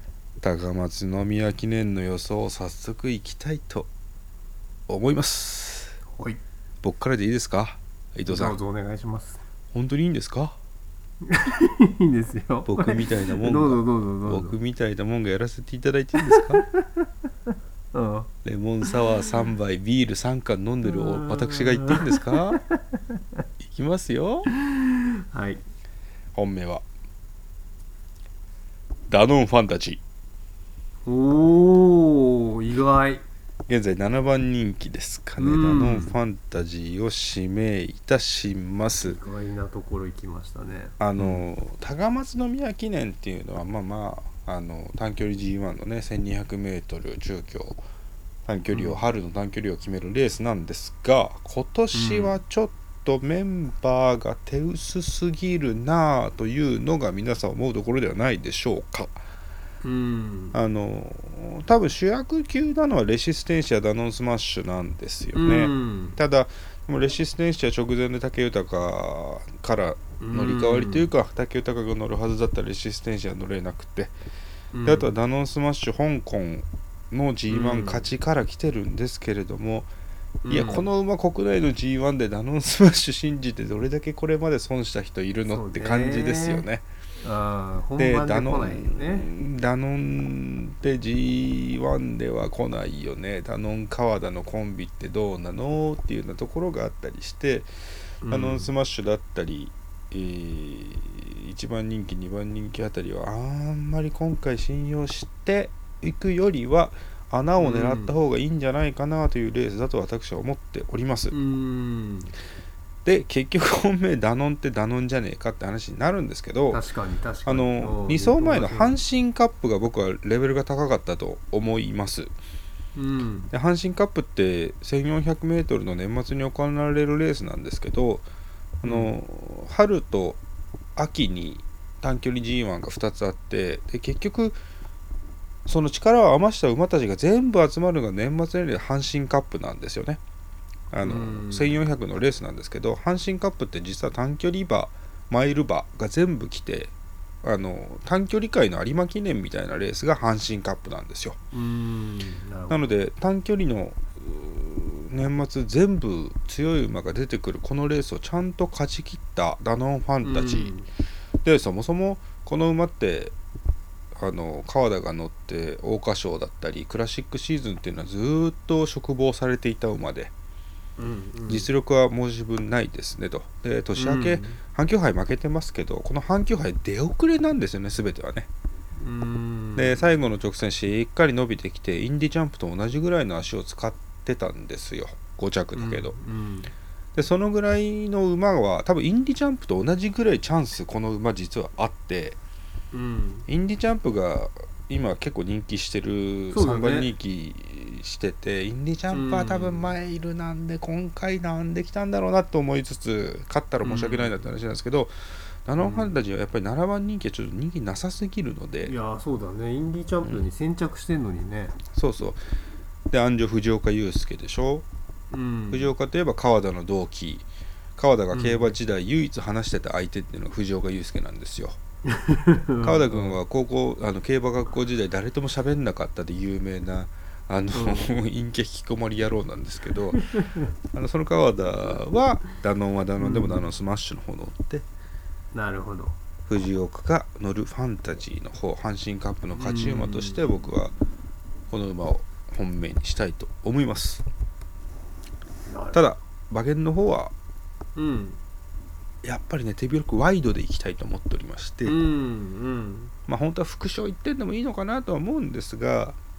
高松宮記念の予想を早速いきたいと思いますあはい僕からでいいですか伊ど藤うさんぞお願いします 本当にいいんですかいいんですよ僕みたいなもんがどうぞどうぞどうぞ僕みたいなもんがやらせていただいていいん ですかうんレモンサワー3杯ビール3缶飲んでるうーん私が言っていいんです かいきますよはい本名はダノンファンタジーおー意外現在7番人気ですかねダうんノンファンタジーを指名いたします意外なところ行きましたねあの高松宮記念っていうのはまあまああの短距離 G1 のね 1200m 中距短距離を、うん春の短距離を決めるレースなんですが今年はちょっとメンバーが手薄すぎるなあというのが皆さん思うところではないでしょうか。うんあの多分主役級なのはレシステンシアダノンスマッシュなんですよね、うんただもうレシステンシア直前で武豊から乗り換わりというか、武豊が乗るはずだったレシステンシア乗れなくて、うんであとはダノンスマッシュ香港の g う1ん勝ちから来てるんですけれども、うんいやこの馬国内の g 1でダノンスマッシュ信じてどれだけこれまで損した人いるのって感じですよそうね。あー本で番でダ来ノないよねンダノンって G1 では来ないよねダノン川田のコンビってどうなのっていうようなところがあったりして、ダノンスマッシュだったり、え1番人気2番人気あたりはあんまり今回信用していくよりは穴を狙った方がいいんじゃないかなというレースだと私は思っております、うんで結局本命ダノンってダノンじゃねえかって話になるんですけど確かに確かあにのうん2走前の阪神カップが僕はレベルが高かったと思いますうんで阪神カップって 1400m の年末に行われるレースなんですけどあの、春と秋に短距離 G1 が2つあってで結局その力を余した馬たちが全部集まるのが年末年始阪神カップなんですよねあのうん1400のレースなんですけど阪神カップって実は短距離馬マイル馬が全部来てあの短距離界の有馬記念みたいなレースが阪神カップなんですようんなるほなどので短距離のうー年末全部強い馬が出てくるこのレースをちゃんと勝ち切ったダノンファンたち、でそもそもこの馬ってあの川田が乗って桜花賞だったりクラシックシーズンっていうのはずーっと嘱望されていた馬でうんうん実力は申し分ないですねとで年明け阪急杯負けてますけどこの阪急杯出遅れなんですよね全てはねうんうんで最後の直線しっかり伸びてきてインディジャンプと同じぐらいの足を使ってたんですよ5着だけど、うんでそのぐらいの馬は多分インディジャンプと同じぐらいチャンスこの馬実はあってうんインディジャンプが今結構人気してるそうだね3番人気してて、インディジャンプは多分マイルなんで今回なんできたんだろうなと思いつつ勝ったら申し訳ないなって話なんですけど、ナノンファンタジーはやっぱり7番人気はちょっと人気なさすぎるのでいやーそうだねインディーチャンプに先着してんのにねそうそうで安城藤岡祐介でしょ、うん藤岡といえば川田の同期川田が競馬時代唯一話してた相手っていうのが藤岡祐介なんですよ、川田君は高校あの競馬学校時代誰とも喋んなかったで有名なあの、 陰気引きこもり野郎なんですけど あのその川田はダノンはダノンでもうんダノンスマッシュの方乗って、 なるほど藤岡が乗るファンタジーの方阪神カップの勝ち馬として僕はこの馬を本命にしたいと思いますなるただ馬券の方はうんやっぱりね手広くワイドでいきたいと思っておりまして、うんうんまあ本当は副賞1点でもいいのかなとは思うんですが